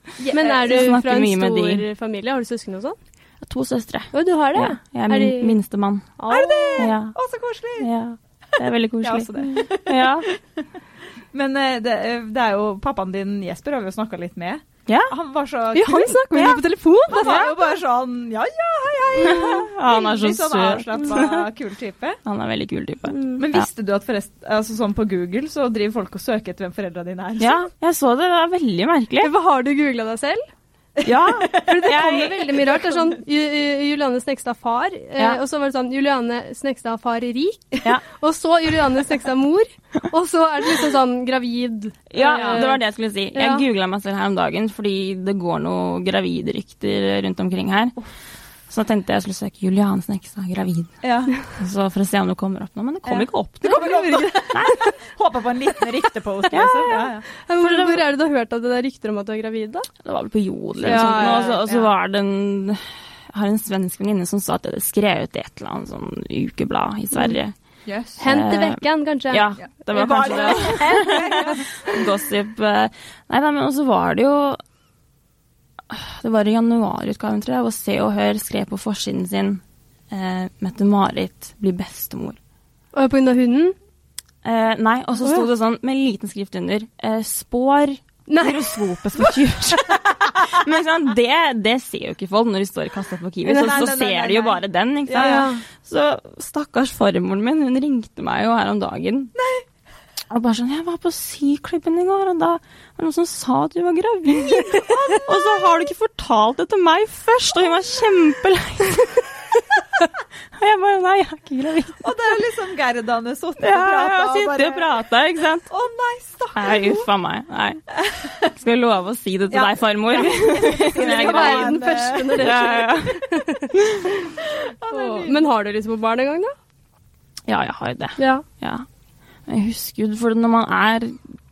Men er du Jeg snakker fra en mye med stor de. familie? Har du søsken og sånn? Jeg har To søstre. Å, du har det? Ja, jeg er Er min de- minstemann. Er det det? Ja, Å, så koselig! ja. Det er veldig Jeg er altså også koselig. det. Ja, Men eh, det, eh, det er jo pappaen din, Jesper, har vi jo snakka litt med. Ja. Han var så Ja, han snakker med henne på telefon! Han var jo bare sånn ja, ja, hei, hei. Han er så Veldig sånn søt. avslappa, kul type. Han er veldig kul type. Mm. Men Ja. visste du at forresten, altså sånn på Google så driver folk og søker etter hvem foreldra dine er? Ja, jeg så det. Det er veldig merkelig. Hva har du googla deg selv? Ja. For det kommer veldig mye rart. Det er sånn Ju- Ju- Juliane Snekstad far, eh, Ja. og så var det sånn Juliane Snekstad far rik, Ja. og så Juliane Snekstad mor, og så er det liksom sånn gravid. eh, ja, Ja. det var det jeg skulle si. Jeg Ja. googla meg selv her om dagen fordi det går noen gravidrykter rundt omkring her. Så da tenkte jeg jeg skulle søke Julian Snekstad gravid, Ja. så for å se om det kommer opp noe. Men det kom Ja. ikke opp. Det kommer jo ikke Håpa på en liten ryktepost, liksom. Ja, ja. Men Hvor, hvor er det du har hørt at det der rykter om at du er gravid, da? Det var vel på Jodel eller Ja, noe sånt. nå, ja, Og så, og så ja. var det en jeg har en svensk venninne som sa at det hadde skrevet i et eller annet sånn ukeblad i Sverige. Yes. Hent til Eh, vekken, kanskje. Ja, det var kanskje det. Gossip. eh, Nei da, men også var det jo Det var i januarutgaven, tror jeg, og Se og Hør skrev på forsiden sin eh, Mette-Marit blir bestemor. Og på grunn av hunden? Eh, nei, og så Å, sto ja. det sånn med liten skrift under eh, Spår Nei. horoskopet for 20 Men ikke sant, det, det ser jo ikke folk når de står i kassa på Kiwi, Nei, så, nei, så nei, nei, ser de jo nei. bare den, ikke sant. Ja. Så stakkars formoren min, hun ringte meg jo her om dagen. Nei. Og bare sånn Jeg var på syklubben i går, og da var det noen som sa at du var gravid. og så har du ikke fortalt det til meg først, og hun var kjempelei seg. Og jeg bare Nei, jeg er ikke gravid. Og det er jo liksom Gerdan har sittet Ja, og jeg prata og sitter og bare prater, ikke sant. Å nei, stakkar. Nei, uff a meg. Nei. Skal jeg love å si det til Ja. deg, farmor? Siden jeg er Skal gravid. være den første når det Ja, skjer. ja. Åh, Men har du liksom barn en gang, da? ja, jeg har jo det. Ja. Ja. Men Jeg husker jo, for når man er